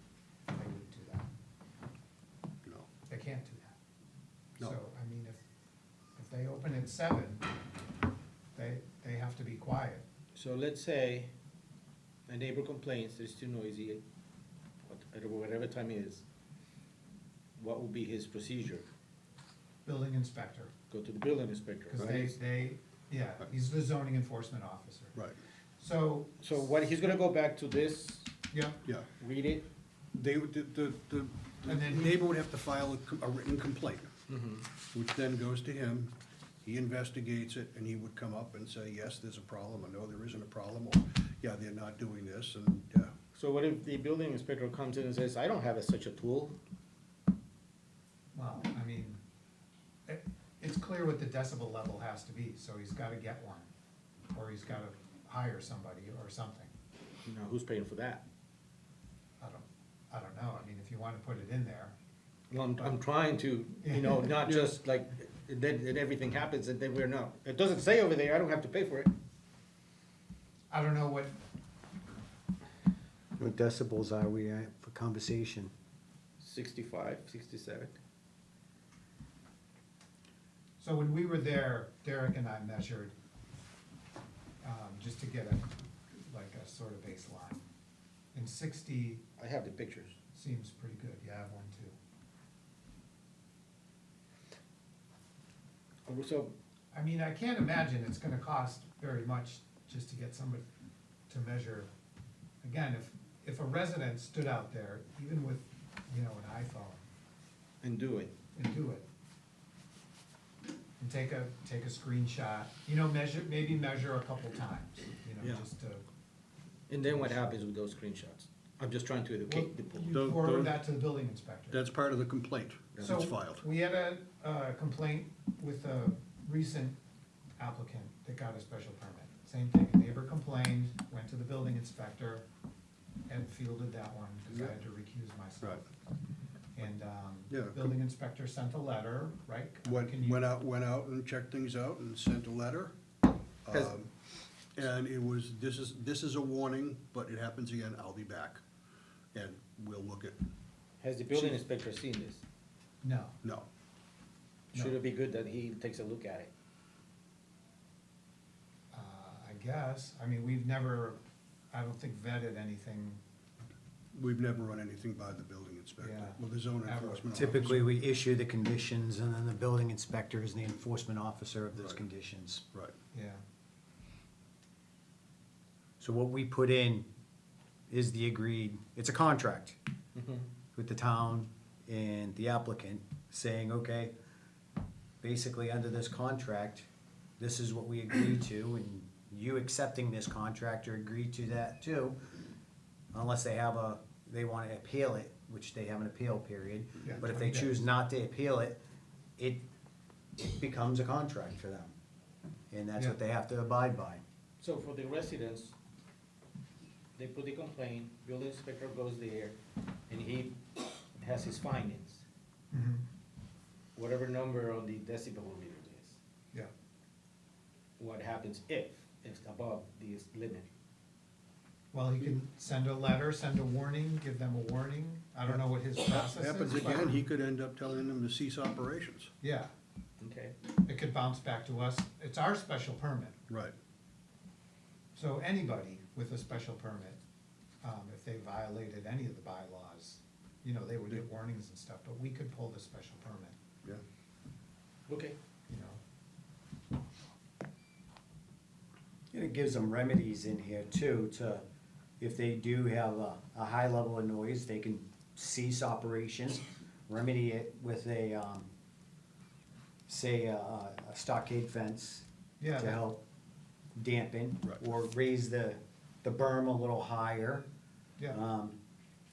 they wouldn't do that. No. They can't do that. No. So, I mean, if, if they open at seven, they, they have to be quiet. So let's say a neighbor complains that it's too noisy, what- at whatever time it is, what would be his procedure? Building inspector, Go to the building inspector, because they, right? they, yeah, he's the zoning enforcement officer. Right, So, So what, he's gonna go back to this, yeah, yeah. read it, They, would- the, the, the- And the then he- Mm-hmm. neighbor would have to file a com- a written complaint, which then goes to him. He investigates it, and he would come up and say, yes, there's a problem, or no, there isn't a problem, or, yeah, they're not doing this, and, yeah. so what if the building inspector comes in and says, I don't have a- such a tool? well, I mean, it, it's clear what the decibel level has to be, so he's gotta get one, or he's gotta hire somebody or something. You know, who's paying for that? I don't, I don't know, I mean, if you wanna put it in there, Well, I'm, I'm trying to, you know, not just like, then, then everything happens and then we're not, it doesn't say over there, I don't have to pay for it. I don't know what, What decibels are we at for conversation? Sixty-five, sixty-seven. so when we were there, Derek and I measured, um, just to get a, like a sort of baseline. And sixty I have the pictures. seems pretty good, you have one too. So, I mean, I can't imagine it's gonna cost very much just to get somebody to measure. Again, if, if a resident stood out there, even with, you know, an iPhone, and do it. and do it. And take a, take a screenshot, you know, measure, maybe measure a couple times, you know, Yeah. just to. And then what happens with those screenshots? I'm just trying to educate the public. You Don't- forward don't- that to the building inspector. That's part of the complaint that's So, filed. we had a, uh complaint with a recent applicant that got a special permit. Same thing, a neighbor complained, went to the building inspector, and fielded that one, because I had to recuse myself. And, Yeah, um, com- building inspector sent a letter, right? Went, Can you- went out, went out and checked things out and sent a letter. Has- Um, And it was, this is, this is a warning, but it happens again, I'll be back. And we'll look at, Has the building inspector seen this? No, no, Should it be good that he takes a look at it? uh, I guess, I mean, we've never, I don't think vetted anything, we've never run anything by the building inspector, Yeah. well, the zone Ever. enforcement. officer. Typically, we issue the conditions and then the building inspector is the enforcement officer of those Right. conditions. Right, yeah. So what we put in is the agreed, it's a contract with the town and the applicant saying, okay, basically under this contract, this is what we agree to and you accepting this contract or agree to that too, unless they have a, they wanna appeal it, which they have an appeal period. Yeah, But if they 20 days. choose not to appeal it, it becomes a contract for them. And that's what Yeah. they have to abide by. So for the residents, they put the complaint, building inspector goes there, and he has his findings, Mm-hmm. Mhm. whatever number on the decibel reader it is. Yeah, What happens if it's above this limit? well, he can send a letter, send a warning, give them a warning, I don't know what his process is. happens but- again, he could end up telling them to cease operations, Yeah, Okay. it could bounce back to us. It's our special permit. right, So anybody with a special permit, um, if they violated any of the bylaws, you know, they would get warnings and stuff, but we could pull the special permit, yeah. Okay. you know? And it gives them remedies in here too, to, if they do have a, a high level of noise, they can cease operations, remedy it with a, um, say, a, a stockade fence Yeah, to that- help dampen, Right. or raise the, the berm a little higher. Yeah, Um,